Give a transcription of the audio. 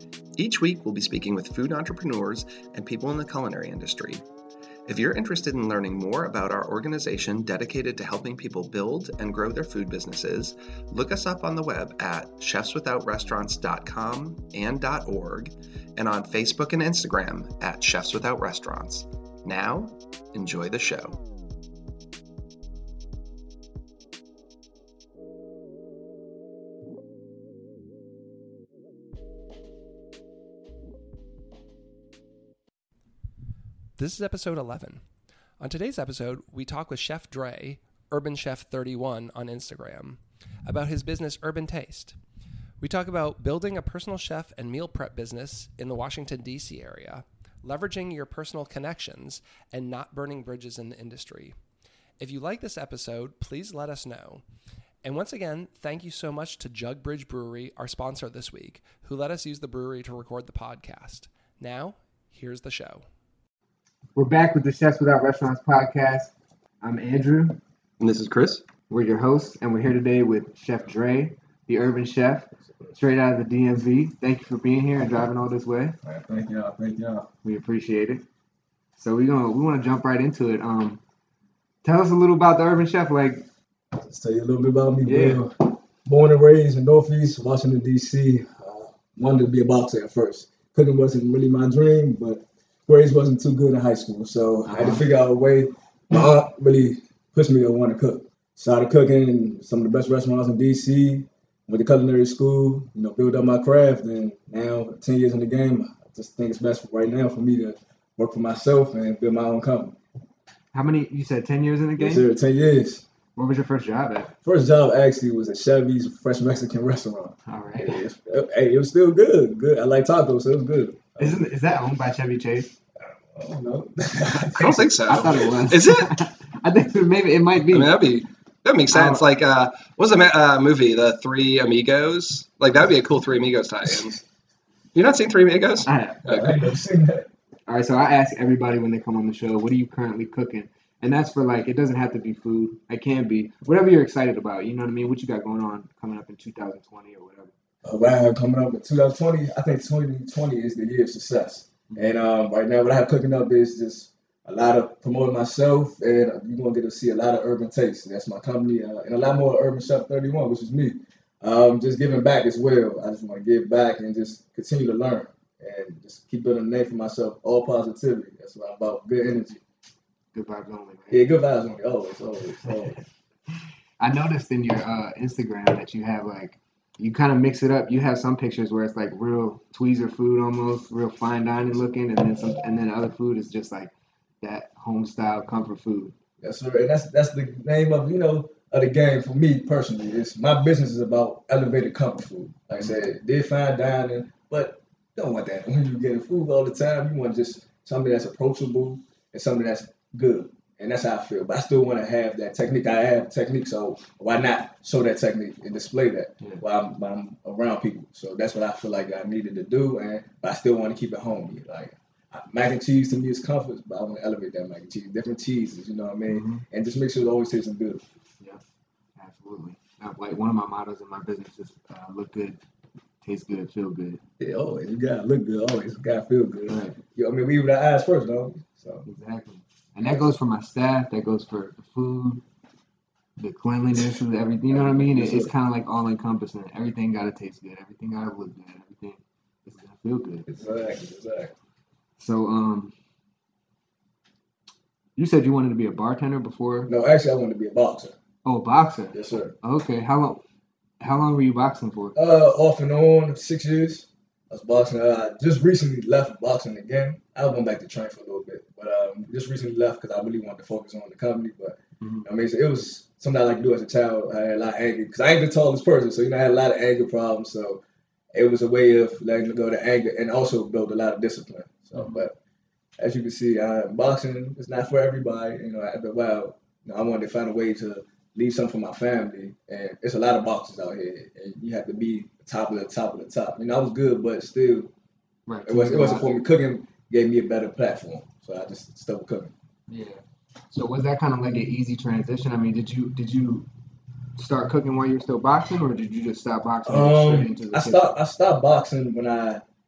Each week, we'll be speaking with food entrepreneurs and people in the culinary industry. If you're interested in learning more about our organization dedicated to helping people build and grow their food businesses, look us up on the web at chefswithoutrestaurants.com and .org and on Facebook and Instagram at Chefs Without Restaurants. Now, enjoy the show. This is episode 11. On today's episode, we talk with Chef Dre, Urban Chef 31 on Instagram, about his business Urban Taste. We talk about building a personal chef and meal prep business in the Washington, D.C. area, leveraging your personal connections, and not burning bridges in the industry. If you like this episode, please let us know. And once again, thank you so much to Jug Bridge Brewery, our sponsor this week, who let us use the brewery to record the podcast. Now, here's the show. We're back with the Chefs Without Restaurants podcast. I'm Andrew. And this is Chris. We're your hosts, and we're here today with Chef Dre, the urban chef, straight out of the DMV. Thank you for being here and driving all this way. All right, thank y'all. Thank y'all. We appreciate it. So we're gonna we want to jump right into it. Um, tell us a little about the urban chef. Like, Let's tell you a little bit about me. Yeah. man. Born and raised in Northeast Washington D.C. Uh, wanted to be a boxer at first. Cooking wasn't really my dream, but grades wasn't too good in high school, so I had to figure out a way. My aunt really pushed me to want to cook. Started cooking in some of the best restaurants in D.C. Went to culinary school, you know, build up my craft, and now ten years in the game, I just think it's best right now for me to work for myself and build my own company. how many? You said ten years in the game. Yes, sir, ten years. What was your first job at? First job actually was at Chevy's Fresh Mexican restaurant. All Hey, right. it's- hey, it was still good. Good. I like tacos, so it was good. Isn't is that owned by Chevy Chase? I don't know. I don't think so. I thought it was. Is it? I think maybe it might I be. mean, that'd be that makes sense. Like, uh, what was the uh, movie, The Three Amigos? Like, that'd be a cool Three Amigos tie-in. You not seen Three Amigos? I have. I ain't seen that. All right, so I ask everybody when they come on the show, what are you currently cooking? And that's for like, it doesn't have to be food. It can be whatever you're excited about. You know what I mean? What you got going on coming up in 2020 or whatever. What I have coming up in 2020, I think 2020 is the year of success. And um, right now, what I have cooking up is just a lot of promoting myself, and you're gonna get to see a lot of urban taste. That's my company, uh, and a lot more Urban Chef 31, which is me. Um, just giving back as well. I just want to give back and just continue to learn and just keep building a name for myself. All positivity. That's what I'm about. Good energy. Good vibes only, man. Yeah, good vibes only. Always, always, always. I noticed in your uh, Instagram that you have like, you kind of mix it up. You have some pictures where it's like real tweezer food almost, real fine dining looking, and then some, and then other food is just like that home style comfort food. Yes, sir. And that's that's the name of you know of the game for me personally. It's my business is about elevated comfort food. Like I said, did fine dining, but don't want that when you getting food all the time. You want just something that's approachable and something that's good. And that's how I feel. But I still want to have that technique. I have technique, so why not show that technique and display that Yeah. while I'm, while I'm around people? So that's what I feel like I needed to do. And but I still want to keep it homey. Like mac and cheese to me is comfort, but I want to elevate that mac and cheese. Different cheeses, you know what I mean? Mm-hmm. and just make sure it always tasting good. Yeah, absolutely. Uh, like one of my mottos in my business is uh, look good, taste good, feel good. Yeah, always. You gotta look good, always. You gotta feel good. Right. Yeah, I mean, we with our eyes first, though. So Exactly. And that goes for my staff. That goes for the food, the cleanliness, and everything. You know what I mean? It, it's kind of like all encompassing. Everything got to taste good. Everything got to look good. Everything is gonna feel good. exactly, exactly. So, um, you said you wanted to be a bartender before. No, actually, I wanted to be a boxer. Oh, boxer. Yes, sir. Okay. How long? How long were you boxing for? Uh, off and on, six years. I was boxing. Uh, I just recently left boxing again. I went back to train for a little bit, but um, just recently left because I really wanted to focus on the company. But Mhm. I mean, so it was something I like to do as a child. I had a lot of anger because I ain't the tallest person, so you know, I had a lot of anger problems. So it was a way of letting go the anger and also build a lot of discipline. So, but as you can see, uh, boxing is not for everybody. You know, after a while, you know, I wanted to find a way to leave something for my family, and it's a lot of boxes out here, and you have to be top of the top of the top. Know, I was good, but still, Right. it wasn't, it wasn't for me. Cooking gave me a better platform, so I just stuck with cooking. Yeah. So was that kind of like an easy transition? I mean, did you did you start cooking while you were still boxing, or did you just stop boxing? and Um, into the I stopped. I stopped boxing when I,